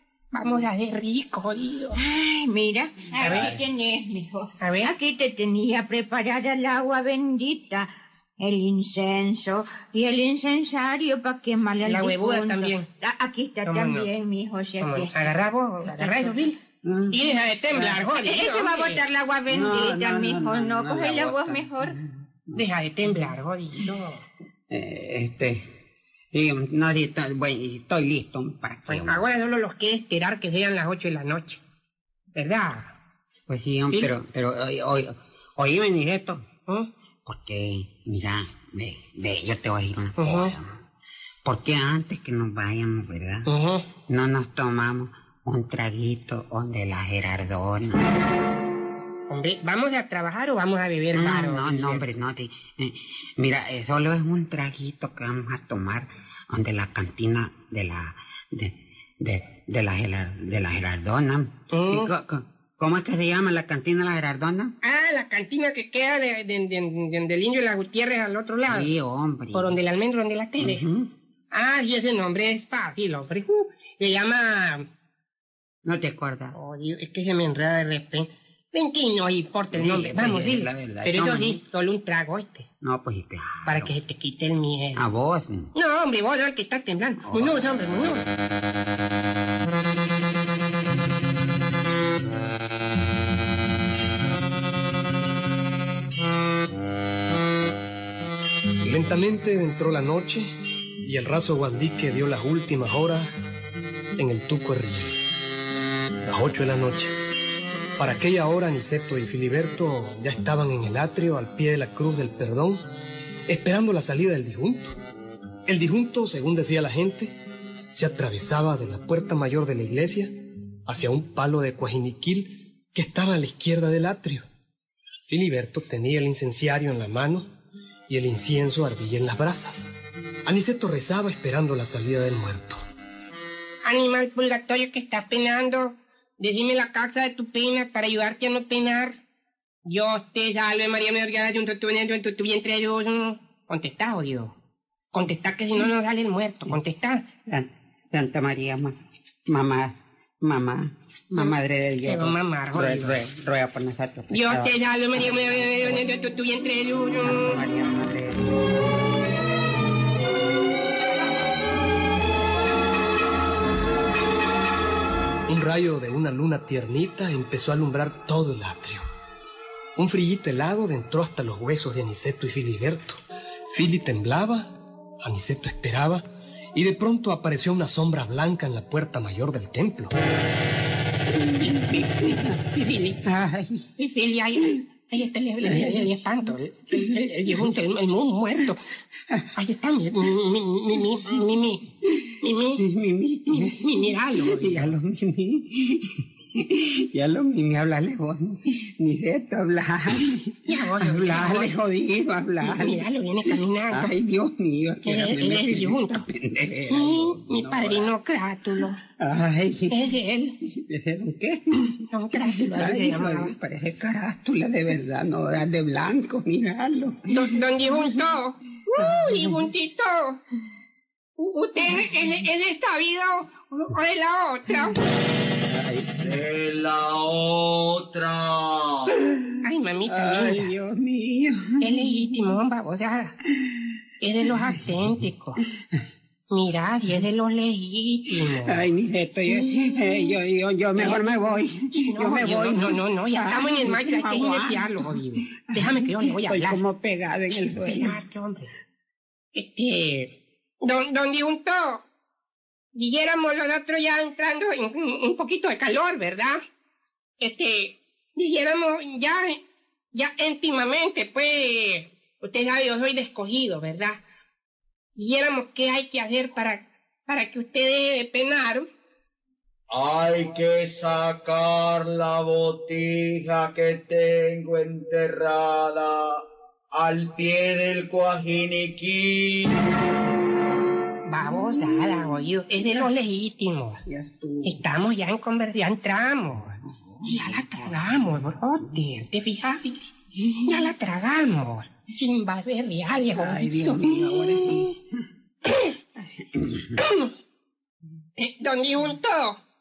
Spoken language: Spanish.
Vamos a ser ricos, jodido. Ay, mira, A aquí ver. tenés, mijo. A ver. Aquí te tenía preparada el agua bendita, el incenso y el incensario para quemarle al La huevuda difunto. también. Ah, Aquí está ¿Cómo no? también, mijo, si aquí está. Vos, eso, Billy. Y deja de temblar, jodido. Ese va a botar el agua bendita, No, no, no, mijo, no, no, no coge la la voz mejor. Deja de temblar, jodido. Eh, este, sí, no, bueno, estoy listo para que... Bueno, ahora solo los queda esperar que sean las ocho de la noche. ¿Verdad? Pues sí, pero, pero, oí- oí- oíme, ni esto. ¿Mm? Porque, mira, ve, ve, yo te voy a decir una Ujú. cosa. Porque antes que nos vayamos, ¿verdad? No nos tomamos un traguito donde la Gerardona. Hombre, ¿vamos a trabajar o vamos a beber No, varo? no, no, hombre, no. te- eh, mira, eh, solo es un traguito que vamos a tomar donde la cantina de la, de, de, de la, de la Gerardona. Mm. ¿Y co- co- ¿Cómo es que se llama la cantina de la Gerardona? Ah, la cantina que queda de, de, de- de- del Indio y la Gutiérrez al otro lado. Sí, hombre. Por donde el almendro, donde la tele. Ah, y ese nombre es fácil, hombre. Uh, se llama... No te acuerdas. Oh, Dios, es que se me enreda de repente. Ven que no importa el Sí, nombre. Vamos, dile. la verdad. Pero Toma. sí, solo un trago este. No, pues claro. Para que se te quite el miedo. A vos. No, hombre, vos no, que está temblando. Muñoz, hombre, Muñoz. Lentamente entró la noche y el raso guandique dio las últimas horas en el Tuco Riel. Las ocho de la noche. Para aquella hora, Niceto y Filiberto ya estaban en el atrio al pie de la cruz del perdón, esperando la salida del difunto. El difunto, según decía la gente, se atravesaba de la puerta mayor de la iglesia hacia un palo de cuajiniquil que estaba a la izquierda del atrio. Filiberto tenía el incenciario en la mano y el incienso ardía en las brasas. Aniceto rezaba esperando la salida del muerto. Animal purgatorio que está penando, decime la causa de tu pena para ayudarte a no penar. Dios te salve María, me orgullo de un tu en tu vientre Dios. Contestá, jodido. Contestá que si no nos sale el muerto. Contestá. San- Santa María, ma- mamá, mamá, mamá madre de Dios. Te va a mamar, Ruega, jodido. ruega, ruega por nosotros. Dios te salve María, me orgullo de tu vientre Dios. Santa María, Un rayo de una luna tiernita empezó a alumbrar todo el atrio. Un frillito helado entró hasta los huesos de Aniceto y Filiberto. Fili temblaba, Aniceto esperaba, y de pronto apareció una sombra blanca en la puerta mayor del templo. Fili, Ay, Fili, ay, Ahí está el, el, el, el espanto, el, el, el, el difunto, el, el mu- muerto. Ahí está, mi, mi, mi, mi, mi, mi, mi, mi, mi, Mimi, mi, mi, míralo. ya lo Mimi. ya lo ni hablarle vos, ni, de esto, hablarle. Ya voy, jodido, hablarle. Mira, lo viene caminando. Ay, Dios mío, que mm, mi padrino ah. Crátulo. Ay. Es él. ¿Es don qué? Don Crátulo. Parece carátula de verdad, no era de blanco, miralo Don, don Yunto. ¡Uh, Yuntito! ¿Usted en, en, en esta vida o en la otra? De la otra. Ay, mamita Ay, linda. Dios mío. Es legítimo, babosada. Es de los auténticos. Mirad, y es de los legítimos. Ay, ni de esto, yo, eh, yo, yo, yo mejor me voy. yo me yo- voy. No, no, no, ya estamos en el Ay, macho, hay que jinetearlo, jodido. Déjame que yo le voy a Estoy hablar. como pegado en el suelo. Espérate, hombre. Este. Don, don Diunto, dijéramos los otros ya entrando en un, poquito de calor, ¿verdad? Este. Dijéramos ya, ya íntimamente, pues. Usted sabe, yo soy de ¿verdad? Dijéramos qué hay que hacer para, para que usted deje de penar. Hay que sacar la botija que tengo enterrada al pie del cuajiniquí. Babosada, oído. Es de los legítimos. Ya estuvo. Estamos ya en conversación, ya entramos. Ya la tragamos, brother. ¿Te fijas? Ya la tragamos. Bases reales, Ay. Dios mío, ahora sí. Eh, Don Difunto,